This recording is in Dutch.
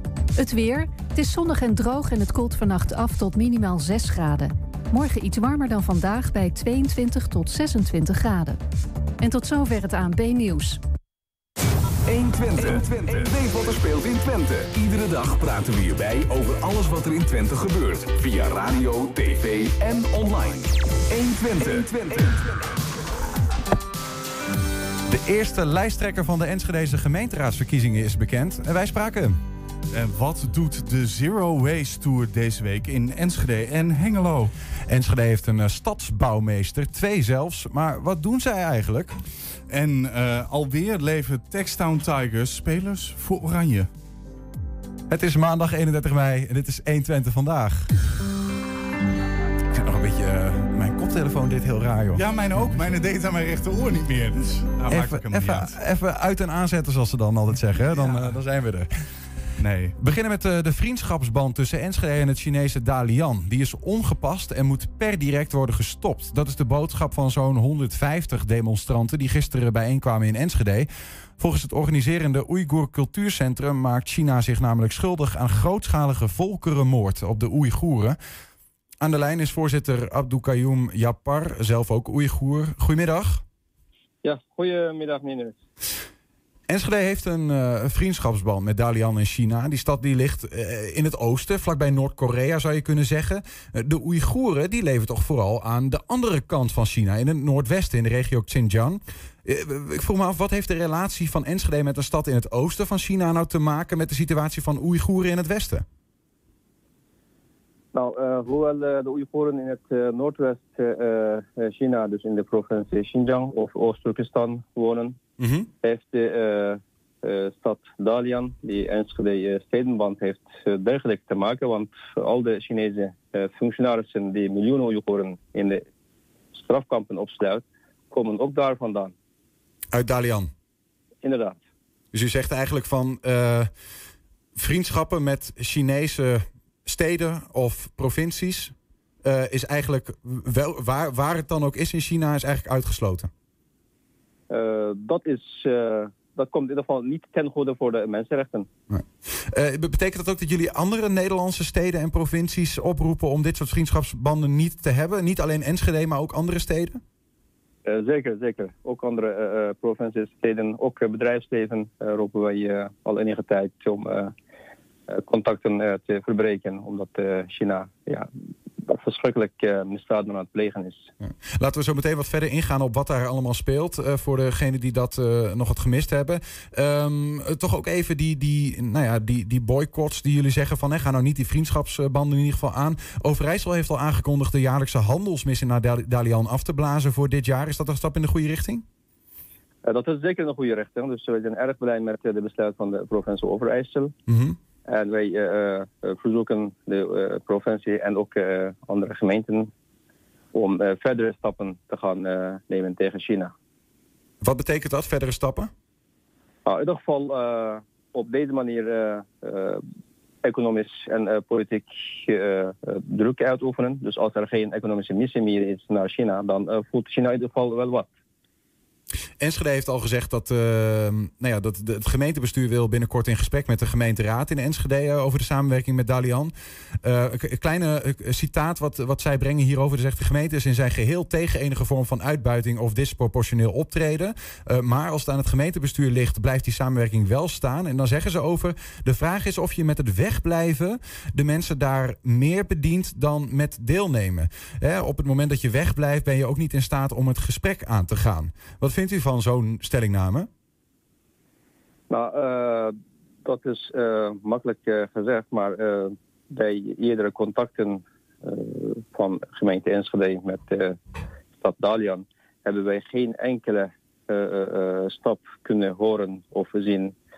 Het weer. Het is zonnig en droog en het koelt vannacht af tot minimaal 6 graden. Morgen iets warmer dan vandaag bij 22 tot 26 graden. En tot zover het ANP-nieuws. 120. Weet wat er speelt in Twente. Iedere dag praten we hierbij over alles wat er in Twente gebeurt. Via radio, tv en online. 120. De eerste lijsttrekker van de Enschedeze gemeenteraadsverkiezingen is bekend. En wij spraken hem. En wat doet de Zero Waste Tour deze week in Enschede en Hengelo? Enschede heeft een eh, stadsbouwmeester, twee zelfs. Maar wat doen zij eigenlijk? En eh, alweer leven Textown Tigers spelers voor Oranje. Het is maandag 31 mei en dit is 120 vandaag. Ik vind nog een beetje... eh, mijn koptelefoon deed heel raar, joh. Ja, mijn ook. Mijn deed aan mijn rechteroor niet meer. Dus daar maakt ik Even, hem niet even, uit. even uit en aanzetten, zoals ze dan altijd zeggen. Dan, Ja. eh, dan zijn we er. Nee. We beginnen met eh, de vriendschapsband tussen Enschede en het Chinese Dalian. Die is ongepast en moet per direct worden gestopt. Dat is de boodschap van zo'n 150 demonstranten die gisteren bijeenkwamen in Enschede. Volgens het organiserende Oeigoer Cultuurcentrum maakt China zich namelijk schuldig aan grootschalige volkerenmoord op de Oeigoeren. Aan de lijn is voorzitter Abdoukayoum Yapar, zelf ook Oeigoer. Goedemiddag. Ja, goedemiddag meneer. Enschede heeft een eh, vriendschapsband met Dalian en China. Die stad die ligt eh, in het oosten, vlakbij Noord-Korea zou je kunnen zeggen. Eh, de Oeigoeren die leven toch vooral aan de andere kant van China, in het noordwesten, in de regio Xinjiang. Ik vroeg me af, wat heeft de relatie van Enschede met een stad in het oosten van China nou te maken met de situatie van Oeigoeren in het westen? Nou, eh, hoewel eh, de Oeigoeren in het eh, noordwest eh, eh, China, dus in de provincie Xinjiang of Oost-Turkestan wonen, Mhm. heeft de stad Dalian, die Enschede stedenband heeft, dergelijk te maken. Want al de Chinese functionarissen die miljoenen Oeigoeren in de strafkampen opsluit, komen ook daar vandaan. Uit Dalian. Inderdaad. Dus u zegt eigenlijk van vriendschappen met Chinese steden of provincies eh, is eigenlijk wel, waar, waar het dan ook is in China, is eigenlijk uitgesloten. Eh, dat, is, eh, dat komt in ieder geval niet ten goede voor de mensenrechten. Betekent dat ook dat jullie andere Nederlandse steden en provincies oproepen om dit soort vriendschapsbanden niet te hebben? Niet alleen Enschede, maar ook andere steden? Zeker, zeker. Ook andere provincies, steden, ook bedrijfsleven roepen wij al enige tijd om contacten eh, te verbreken. Omdat eh, China ja, verschrikkelijk eh, misdaden aan het plegen is. Laten we zo meteen wat verder ingaan op wat daar allemaal speelt. eh, voor degenen die dat eh, nog wat gemist hebben. Ehm, eh, toch ook even die, die, nou ja, die, die boycotts die jullie zeggen van... Hè, ga nou niet die vriendschapsbanden in ieder geval aan. Overijssel heeft al aangekondigd de jaarlijkse handelsmissie naar Dal- Dalian af te blazen voor dit jaar. Is dat een stap in de goede richting? Eh, dat is zeker een goede richting. Dus we zijn erg blij met eh, de besluit van de provincie Overijssel. Mhm. En wij eh, eh, verzoeken de eh, provincie en ook eh, andere gemeenten om eh, verdere stappen te gaan eh, nemen tegen China. Wat betekent dat, verdere stappen? Nou, in ieder geval eh, op deze manier eh, eh, economisch en eh, politiek eh, eh, druk uitoefenen. Dus als er geen economische missie meer is naar China, dan eh, voelt China in ieder geval wel wat. Enschede heeft al gezegd dat, eh, nou ja, dat het gemeentebestuur wil binnenkort in gesprek met de gemeenteraad in Enschede eh, over de samenwerking met Dalian. Eh, een, kleine citaat wat, wat zij brengen hierover. Er zegt de gemeente is in zijn geheel tegen enige vorm van uitbuiting of disproportioneel optreden. Maar als het aan het gemeentebestuur ligt, blijft die samenwerking wel staan. En dan zeggen ze over, de vraag is of je met het wegblijven de mensen daar meer bedient dan met deelnemen. Op het moment dat je wegblijft ben je ook niet in staat om het gesprek aan te gaan. Wat vindt u van zo'n stellingname? Nou, eh, dat is eh, makkelijk eh, gezegd, maar bij eerdere contacten van gemeente Enschede met de stad Dalian hebben wij geen enkele stap kunnen horen of zien